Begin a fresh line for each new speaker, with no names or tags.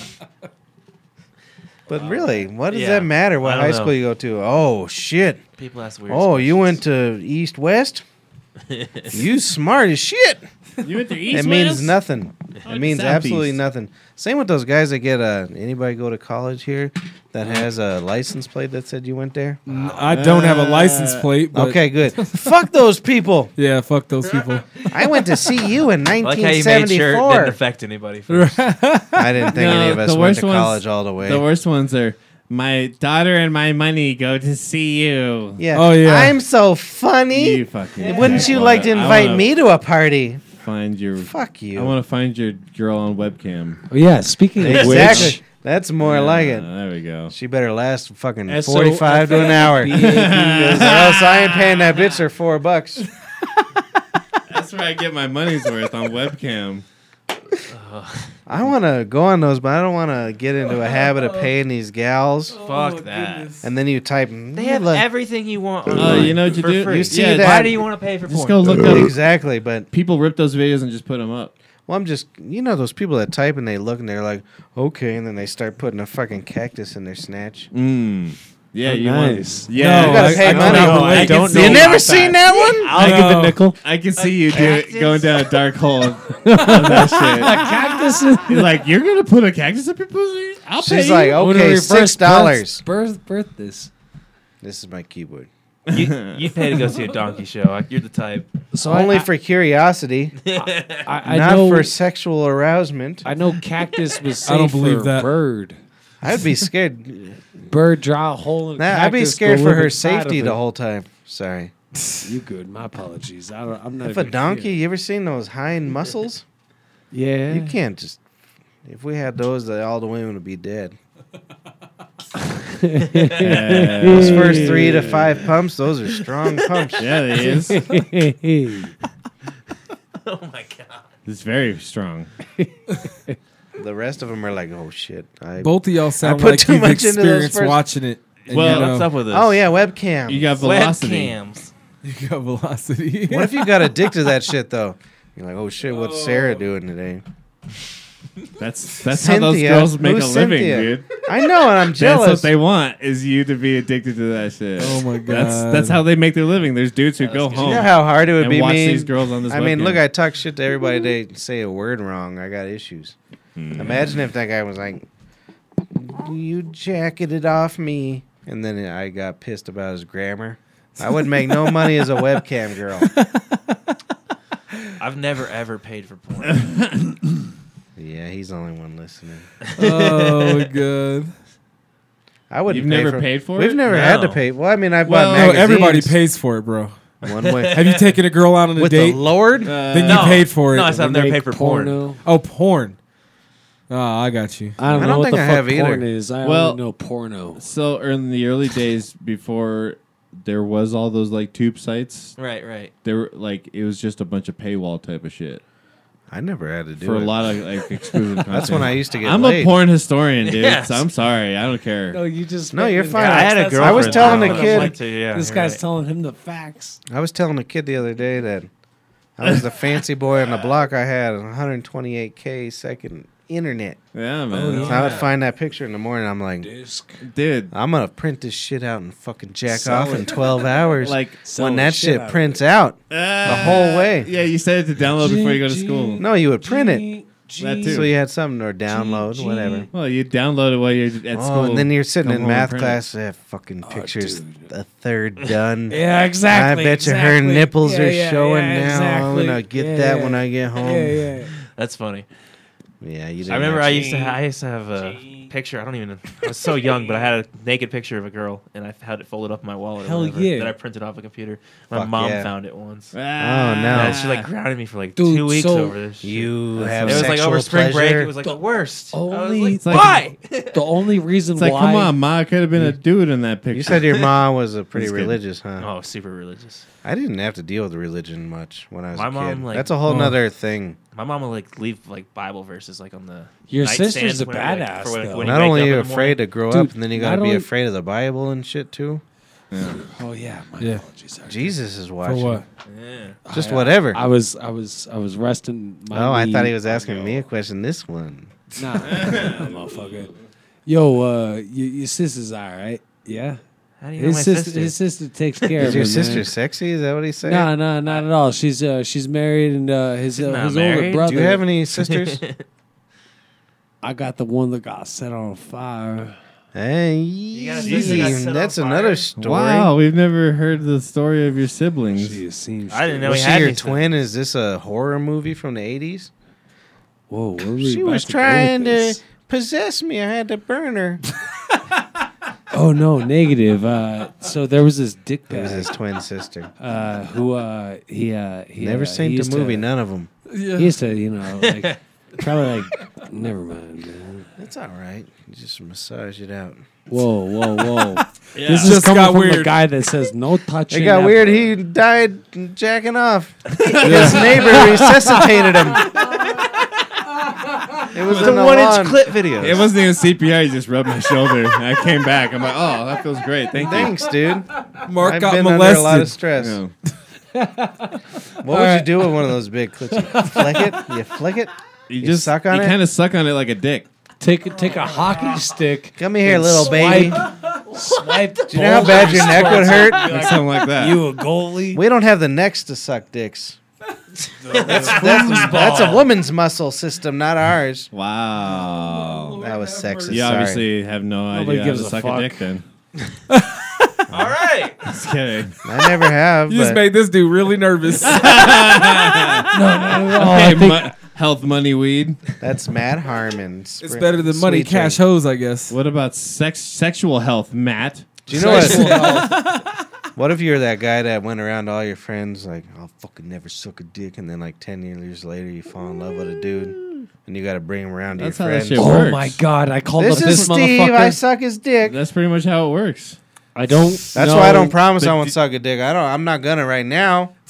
But really, what does
Yeah.
that matter? What
I don't
high
know.
school you go to? Oh shit.
People ask weird.
Oh, you went to East West? you smart as shit.
You went to East
it means nothing.
went
It
to
means
Southeast.
absolutely nothing. Same with those guys that get a anybody go to college here
Uh-huh.
that has a license plate that said you went there.
N- I don't have a license plate. But
Uh, okay, good. Fuck those people.
Yeah, fuck those people.
I went to see you in
I like how you made sure it
1974.
didn't affect anybody. First.
I didn't think
No,
any of us
the
went
worst
to
ones-
college all the way.
The worst ones are my daughter and my money go to see you.
yeah.
Oh, yeah.
I'm so funny.
You fucking.
Wouldn't you like to
I
invite
wanna
me to a party?
Find your.
Fuck you.
I want to find your girl on webcam.
Oh, yeah, speaking of
Exactly. That's more like
Uh,
it.
there we go.
She better last fucking
S O F F
45 to an hour.
B A
'Cause
P
or else I ain't paying that bitch her four bucks.
That's where I get my money's worth on webcam.
I want to go on those, but I don't want to get into a habit of paying these gals.
Oh,
Fuck that.
And then you type. mm,
They have
look-
everything you want.
Oh, you know what you
for
do?
free.
You
see
Why
that-
do you want to pay for
Just
porn?
go look up.
Exactly, but
People rip those videos and just put them up.
Well, I'm just, you know, those people that type and they look and they're like, okay, and then they start putting a fucking cactus in their snatch.
Mm. Yeah,
Oh,
you want-
nice.
Yeah,
No, I- I don't know. I don't know
You
about
never
that.
seen that one?
I'll give a nickel.
I can see you do it,
cactus?
going down a dark hole. of that shit.
cactus.
You're like, you're gonna put a cactus up your pussy? I'll pay
She's
you.
like,
What a
okay,
reverse
six dollars.
Birth, birth this.
This is my keyboard.
You, you pay to go see a donkey show. Like, You're the type.
So I-
Only
I-
for curiosity,
I, I
not
know,
for sexual arousement.
I know cactus was safe
I don't believe
for
that.
bird.
I'd be scared.
Bird draw a hole in a
Nah, I'd be
cactus,
scared
go
for
live
her
inside of
safety
it.
the whole time. Sorry.
You good? My apologies. I don't, I'm not.
If a
good
donkey, you ever seen those hind muscles?
Yeah.
You can't just. If we had those, then all the women would be dead. Those first three to five pumps, those are strong pumps.
Yeah, it is.
That's
Oh my god.
It's very strong.
The rest of them are like, oh shit. I,
Both of y'all sound
put
like
too
you've
much into those
experienced
first-
watching it. and
Well,
you know,
What's up with this?
oh yeah, webcam.
You got velocity.
Webcams.
you got velocity.
what if you got addicted to that shit though? You're like, oh shit, what's Sarah doing today?
That's that's how those
Cynthia.
girls make
Who's
a living,
Cynthia?
dude.
I know, and I'm
That's what
jealous.
they want is you to be addicted to that shit.
Oh my
That's
God.
that's how they make their living. There's dudes who go home
you know how hard it would
and
be
watch
me.
these girls on this.
I mean,
webcam.
look, I talk shit to everybody. They say a word wrong. I got issues. Imagine if that guy was like, "You jacketed off me," and then I got pissed about his grammar. I would make no money as a webcam girl.
I've never ever paid for porn.
Yeah, he's the only one listening.
oh, good.
I would.
You've never paid for
We've
it?
never had to
No.
pay. Well, I mean, I've
Well,
bought
No,
magazines.
everybody pays for it, bro.
one way
Have you taken a girl out on a
with
date?
the Lord.
Uh,
then you
no.
paid for it.
No, I said I've never paid for porn.
porno.
oh, porn. Oh, I got you.
I don't
I
know
don't
what
think
the
I
fuck
have
porn
either.
is. I
Well-
only know porno.
So in the early days before there was all those like tube sites,
Right, right.
there were like it was just a bunch of paywall type of shit
I never had to do
for
it.
a lot of like exclusive. Content.
That's when I used to get.
I'm
laid.
a porn historian, dude.
Yes.
so I'm sorry. I don't care.
Oh, you just
No, you're fine.
Yeah, I had a girl.
I was telling the kid-
yeah,
This
you're
guy's
right.
telling him the facts.
I was telling a kid the other day that I was the fancy boy on the block. I had 128k second internet.
Yeah, man.
I would find that picture in the morning. I'm like,
Dude,
I'm gonna print this shit out and fucking jack off in
Solid.
12 hours.
like
when
Selling
that
shit
shit
out of
prints out,
the
whole way.
Yeah, you said it to download before you go to school.
no, you would print it.
That too.
So you had something or download,
Gee,
whatever.
Well, you download it while you're at
Oh,
school.
and then you're sitting
Come
in
home and
math
print it.
class. That fucking picture's a third done.
Yeah, exactly.
I bet you her
exactly.
nipples
Yeah,
are
yeah,
showing
yeah,
now.
exactly.
I'm gonna get
Yeah,
that
yeah.
when I get home.
Yeah, yeah.
That's funny.
Yeah, you didn't
I remember I
actually-
used to ha- I used to have a picture. I don't even. I was so young, but I had a naked picture of a girl, and I had it folded up in my wallet. or
Hell
whatever,
yeah.
That I printed off a computer. My
Fuck
mom
yeah.
found it once.
Ah.
no.
Yeah, she like grounded me for like
Dude,
two weeks
so-
over this. Shit.
You
it
have
was like
sexual
over spring break.
pleasure?
It was like the, worst. I was
only-
like,
It's
like-
why?
The only reason
It's like,
why
come on, Ma. I could have been a dude in that picture.
You said your mom was a pretty
Just kidding.
religious, huh?
oh, super religious.
I didn't have to deal with religion much when I was a
My
kid.
mom, like-
That's a whole
Oh.
nother thing.
My mom would like leave like Bible verses like on the.
Your
nightstand
sister's a
when I, like,
badass,
for, like,
though.
when you
Not
wake
only
up
are
in
you
the morning.
afraid to grow
Dude,
up, and then you
not
got to be
only-
afraid of the Bible and shit too.
Oh yeah, my
Yeah.
apologies. Sorry.
Jesus is
For
watching.
what?
Yeah.
Just whatever.
I was I was I was resting my
oh, I
knee.
thought he was asking me a question. This one.
Nah, motherfucker. Yo, uh, y- your sister's all right. Yeah.
How do you know my
His sister,
sister?
his sister takes care of
Is
him.
your
man.
sister sexy? Is that what he's saying?
No, no, not at all. She's uh, she's married, and uh, his uh,
not
his older
married.
brother.
Do you have any sisters?
I got the one that got set on fire.
hey,
got a sister that set on
that's
fire?
another story.
Wow, Oh, we've never heard the story of your siblings.
She has seen.
I didn't know
Was
he
she
had
your
any sisters.
twin? Is this a horror movie from the eighties?
Whoa, where were
She
you about
was
to go with
trying to
this?
possess me. I had to burn her.
Oh no, negative. Uh, so there was this dick
It was
bag
his twin sister.
uh, who uh, he uh, he
Never
uh,
seen
he
the
used to-
movie. None of them.
He used to, you know, like probably like. Never mind. Man.
That's all right. You just massage it out.
Whoa, whoa, whoa! This
Just
is coming
got
from a
weird.
guy that says no touching.
It got
ever.
weird. He died jacking off. His neighbor resuscitated him. It was in the
one
lawn.
inch clip video.
It wasn't even CPR. He just rubbed my shoulder. I came back. I'm like, oh, that feels great. Thank you.
Thanks, dude.
Mark
I've
got
been under a lot of
molested.
stress.
No.
What would you do with one of those big clits? You flick it? You flick it?
You, just
suck on
you
it?
kind of suck on it like a dick.
Take take a hockey stick.
Come here, little baby.
Swipe. Do
you know how bad your neck would hurt?
something like that.
You a goalie?
We don't have the necks to suck dicks. that's, that's, that's a woman's muscle system, not ours.
Wow.
That was sexist.
You
sorry.
obviously have no
Nobody
idea how
gives
to
a
suck
fuck.
a dick then.
All right.
Just kidding.
I never have.
You just
but-
made this dude really nervous.
hey, mu- health, money, weed.
That's Matt Harmon.
it's better than money, cash, hose, I guess.
What about sex, sexual health, Matt?
Do you know what? what if you're that guy that went around to all your friends like, I'll fucking never suck a dick, and then like ten years later you fall in love with a dude, and you got to bring him around to
That's how
your
that
friends.
shit
Oh
works.
my god! I called
This
up
is
this
Steve. I
motherfucker.
suck his dick.
That's pretty much how it works.
I, don't.
That's
know.
why I don't promise
but
I won't
d-
suck a dick. I don't. I'm not gonna right now.